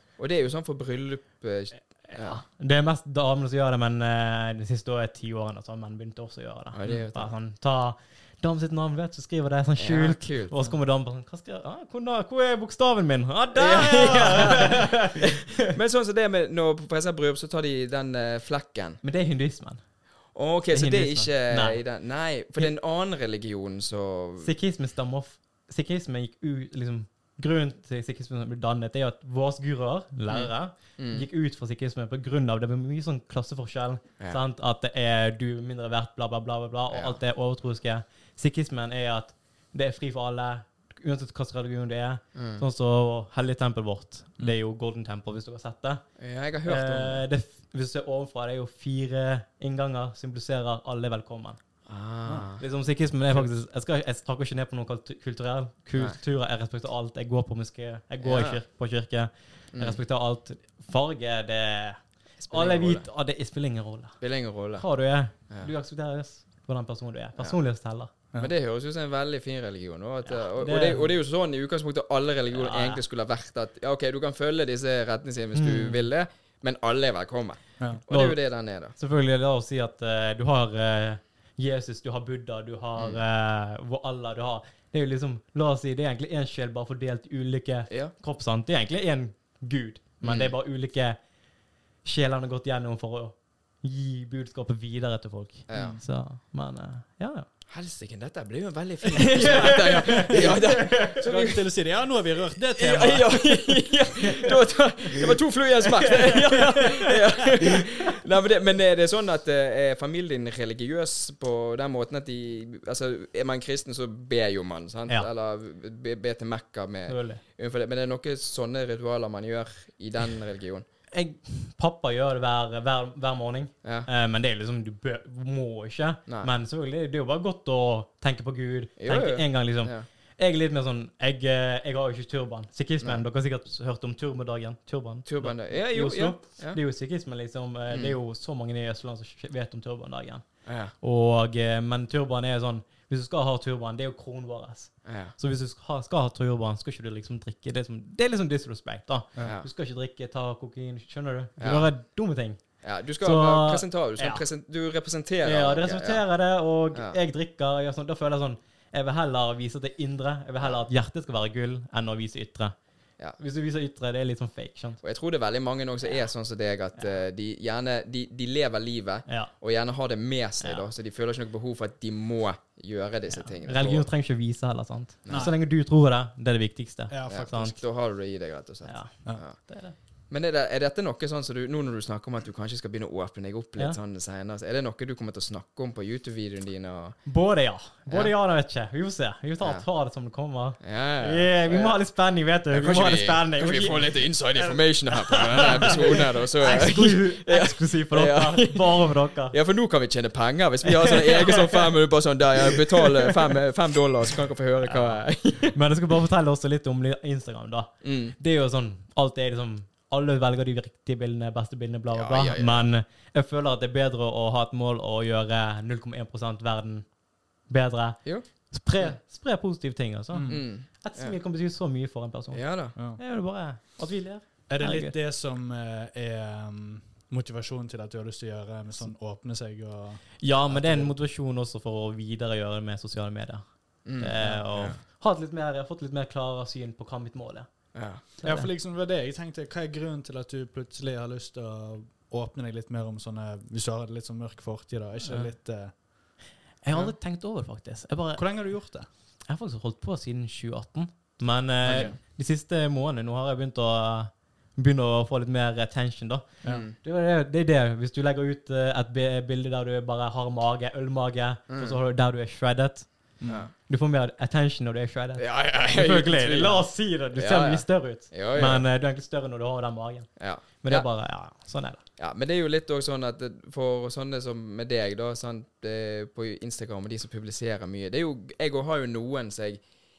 og det er jo sånn for bryllup eh, Ja. Det er mest damene som gjør det, men eh, de siste år, ti årene så har menn begynt også å gjøre det. Ja, det er jo Bare sånn, ta damen sitt navn, vet du, så skriver det sånn Ja, skjult. kult. og så kommer damen bare sånn Hva skal jeg ah, hvor, da, hvor er bokstaven min? Ah, der! Men sånn som det med når på eksempel bryllup, så tar de den eh, flekken. Men det er hinduismen. Ok, Det er så det er hinduismen. ikke Nei. i den Nei, for det er en annen religion, så Sikhisme stammer f- Sikhisme gikk ut liksom, Grunnen til sikhisme ble dannet, er jo at våre guruer, Mm. lærere, gikk ut fra sikhisme på grunn av det var mye sånn klasseforskjell. Ja. Sant? At det er du er mindre verdt, bla, bla, bla, bla, bla og Ja. alt det overtroiske. Sikhismen er at det er fri for alle, uansett hvilken religion det er. Mm. Sånn som hellig tempel vårt. Det er jo Golden Temple, hvis du har sett det. Ja, jeg har hørt om det. Eh, det f- hvis du ser ovenfra, det er jo fire innganger som impliserer alle velkommen. Ah. Liksom sikhismen er faktisk Jeg, skal, jeg snakker ikke ned på noen kultu- kulturell kulturer. Jeg respekterer alt. Jeg går på moské, jeg går i Ja. Mm. kyr på kirke. Jeg respekterer alt. Farge, det Spiller Alle er ingen rolle. hvite, og det spiller ingen rolle. Spiller ingen rolle. Hva du er, du aksepteres for den personen du er. Personlighet teller. Men det høres ut som en veldig fin religion. Og, at, eh, og, og, det- det, og det er jo sånn i utgangspunktet alle religioner Ja, ja. egentlig skulle ha vært at ja, OK, du kan følge disse retningslinjene hvis Mm. du vil det, men alle er velkommen. Ja. Og det er jo det den er, da. Selvfølgelig er det å si at eh, du har eh, Jesus, du har Buddha, du Mm. har eh, hvor Allah, du har Det er jo liksom La oss si det er egentlig én sjel bare fordelt i ulike Ja. kropp, sant? Det er egentlig én gud, men Mm. det er bare ulike sjeler han har gått gjennom for å gi budskapet videre til folk. Ja. Så, men eh, ja, ja. Helsike, dette ble jo en veldig fin episode. Ja, ja, det, Skal til å si det. Ja, nå har vi rørt det ja, temaet. ja, ja. Det, var to, det var to fluer i en smekk. Ja, ja. Nei, men, det, men er det sånn at eh, er familien din religiøs på den måten at de altså, Er man kristen, så ber jo man, sant? Ja. Eller be, be til Mekka med Selvfølgelig. innenfor det. Men det er noen sånne ritualer man gjør i den religionen. Jeg, pappa gjør det hver, hver, hver morgen. Ja. Eh, men det er liksom, du bø må ikke. Nei. Men selvfølgelig, det er jo bare godt å tenke på Gud. Jo, Tenke jo. en gang liksom. Ja. Jeg er litt mer sånn Jeg, eh, jeg har jo ikke turban. Sikhismen, dere har sikkert hørt om turbandagen. Turban. Turban det- ja, I jo, ja. Oslo. Ja. Mm. Det er jo sikhismen, liksom. eh, Det er jo så mange i Østland som ikke vet om turbandagen. Ja. Og, eh, men turban er sånn Hvis du skal ha turban, det er jo kronen vår. Ja. Så hvis du skal ha, skal ha turban, skal ikke du liksom drikke Det er, som, det er liksom disrespect, da. Ja. Du skal ikke drikke, ta kokain, skjønner du? Du Ja. gjør dumme ting. Ja, du skal Så- være presentabel. Du, skal ja. presen- du representerer. Ja, noe, det resulterer det, og Ja. jeg drikker. Jeg gjør sånn, da føler jeg sånn Jeg vil heller vise det indre. Jeg vil heller at hjertet skal være gull, enn å vise ytre. Ja. Hvis du viser ytre, det er litt sånn fake. skjønt? Og jeg tror det er veldig mange nå som er sånn som deg, at eh, de gjerne de, de lever livet, Ja. og gjerne har det med seg, Ja. da, så de føler ikke noe behov for at de må gjøre disse tingene. Religion For- trenger ikke å vise heller, sant? Nei. Så lenge du tror det, det er det viktigste. ja, Ja, faktisk. sant. Da har du det i deg, rett og slett. Ja. Ja. Men er, det, er dette noe sånn som du Nå når du snakker om at du kanskje skal begynne å åpne deg opp litt Ja. sånn senere, så er det noe du kommer til å snakke om på YouTube-videoene dine? Og, Både ja. Både Ja. ja, det vet ikke. Vi får se. Vi får ta, Ja. ta det som det kommer. ja, Yeah, vi må ha litt spenning, vet du. Vi må ha litt spenning. Kanskje vi Vi- får litt inside information her på denne episoden, her, da, så Eksklusiv eksklusiv for Ja. dere. Bare for dere. Ja, for nå kan vi tjene penger. Hvis vi har sånn egen sånn fem minutter, bare sånn der, jeg betaler fem, eh, fem dollar, så kan dere få høre hva Men jeg skal bare fortelle også litt om li- Instagram, da. Mm. Det er jo sånn Alt er liksom Alle velger de riktige bildene, beste bildene, bla, bla, Ja, bla. ja, ja. Men jeg føler at det er bedre å ha et mål å gjøre 0,1 verden bedre. Jo. Spre, spre positive ting, altså. Mm. Et smil kan bety så mye for en person. Ja da. Ja. Det er jo bare at vi ler. Er det Herregud. litt det som eh, er um, motivasjonen til at du har lyst til å gjøre med sånn åpne seg og Ja, men det er en motivasjon også for å videregjøre med sosiale medier. Mm. Det er å ha et litt mer, jeg har fått litt mer klare syn på hva mitt mål er. Ja. Så Ja, det- for liksom det var det jeg tenkte. Hva er grunnen til at du plutselig har lyst til å åpne deg litt mer om sånne Hvis du har et litt sånn mørk fortid, da. Er ikke det litt eh, jeg har aldri tenkt over det, faktisk. Jeg, bare, Hvor lenge har du gjort det? jeg har faktisk holdt på siden 2018. Men eh, Ok. de siste månedene nå har jeg begynt å Begynne å få litt mer attention, da. Ja. Mm. Det er det. det, er det. Hvis du legger ut eh, et bi- bilde der du bare har mage, ølmage, og så har du der du er shredded Ja. Du får mer attention når du er shredded. Ja, ja, ja, Selvfølgelig. La oss si det. Du ser Ja, ja. mye større ut. Ja, ja. Men eh, du er egentlig større når du har den magen. Ja. Men det er bare Ja, sånn er det. ja, men det er jo litt òg sånn at det- for sånne som med deg, da, sant, det, på Instagram og de som publiserer mye Det er jo, Jeg òg har jo noen som jeg